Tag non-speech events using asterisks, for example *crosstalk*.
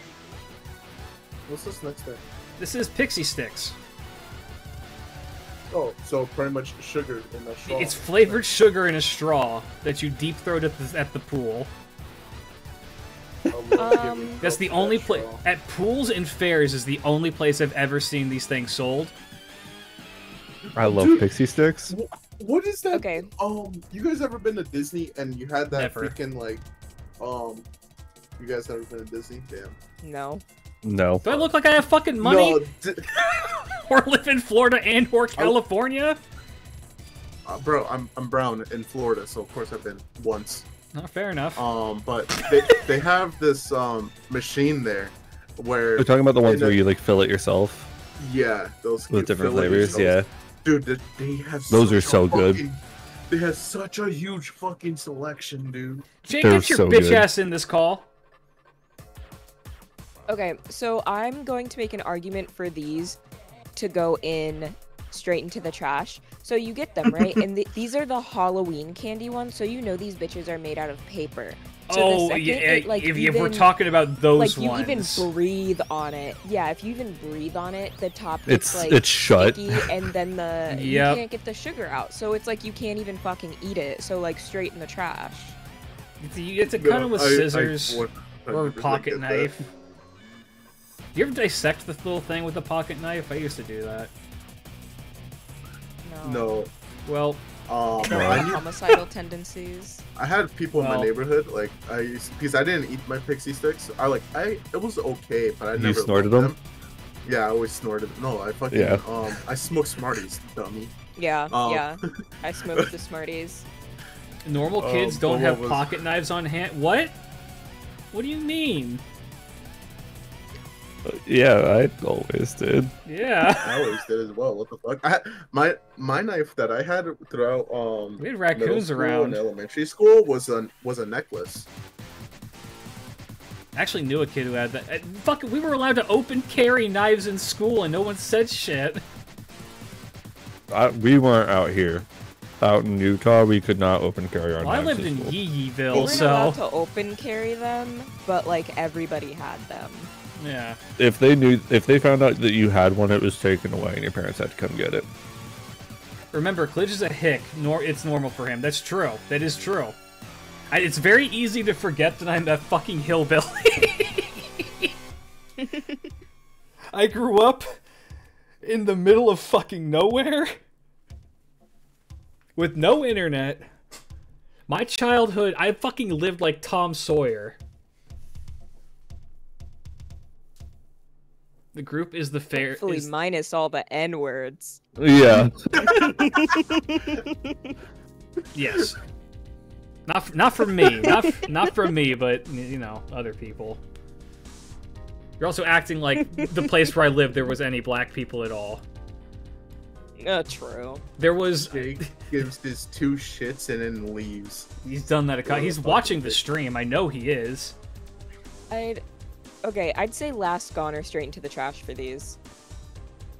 What's this next thing? This is Pixie Sticks. Oh, so pretty much sugar in the straw. It's flavored sugar in a straw that you deep throat at the, at the pool. Um, That's the only that place at pools and fairs is the only place I've ever seen these things sold. I love Dude. pixie sticks. What is that? Okay. Um, you guys ever been to Disney and you had that Never. freaking like, um, you guys ever been to Disney? Damn. No. No. Do I look like I have fucking money? No, di- *laughs* *laughs* *laughs* or live in Florida and or California? uh, bro, I'm I'm brown in Florida, so of course I've been once. Not fair enough. Um, but they *laughs* they have this um machine there where We're talking about the ones in a- where you like fill it yourself yeah those with different flavors. Yeah. dude, they, they have Those are a so good. They have such a huge fucking selection, dude. Jake, they're get your so bitch good. ass in this call. Okay, so I'm going to make an argument for these to go in straight into the trash. So you get them, right? *laughs* and th- these are the Halloween candy ones, so you know these bitches are made out of paper. So oh, second yeah. it, like, if, if we're talking about those like you even breathe on it. Yeah, if you even breathe on it, the top It's like it's shut. sticky, and then the *laughs* Yep. you can't get the sugar out. So it's like you can't even fucking eat it. So like straight in the trash. you get to cut them with I- I scissors or a pocket knife. that. Knife. You ever dissect this little thing with a pocket knife? I used to do that. No. No, Well, um, No, I, homicidal tendencies. *laughs* I had people in Well- my neighborhood like I used because I didn't eat my pixie sticks. I like I it was okay, but I You never snorted loved them? Yeah, I always snorted. Them. No, I fucking Yeah. um I smoked Smarties, dummy. Yeah, Um, yeah. *laughs* I smoked the Smarties. normal Um, kids don't have was- pocket knives on hand. What? What do you mean? Yeah, I always did. Yeah. I always did as well. What the fuck? I my my knife that I had throughout um We had middle raccoons around. and elementary school was a was a necklace. I actually knew a kid who had that. Uh, Fuck, we were allowed to open carry knives in school and no one said shit. I, we weren't out here. Out in Utah, we could not open carry our Well, I knives lived in school. Yee We Yeeville, weren't allowed so to open carry them, but like everybody had them. Yeah. If they knew, if they found out that you had one, it was taken away, and your parents had to come get it. Remember, Klidge is a hick. Nor it's normal for him. That's true. That is true. I, it's very easy to forget that I'm a fucking hillbilly. *laughs* I grew up in the middle of fucking nowhere with no internet. My childhood, I fucking lived like Tom Sawyer. The group is the fair. Hopefully, is- minus all the N words. Yeah, *laughs* Yes. Not f- not from me. Not f- not from me, but you know, other people. You're also acting like the place where I lived there was any black people at all. Uh, true. There was Jake *laughs* gives his two shits and then leaves. he's done that a co- he's watching the stream. I know he is. I'd. Okay, I'd say last gone or straight into the trash for these.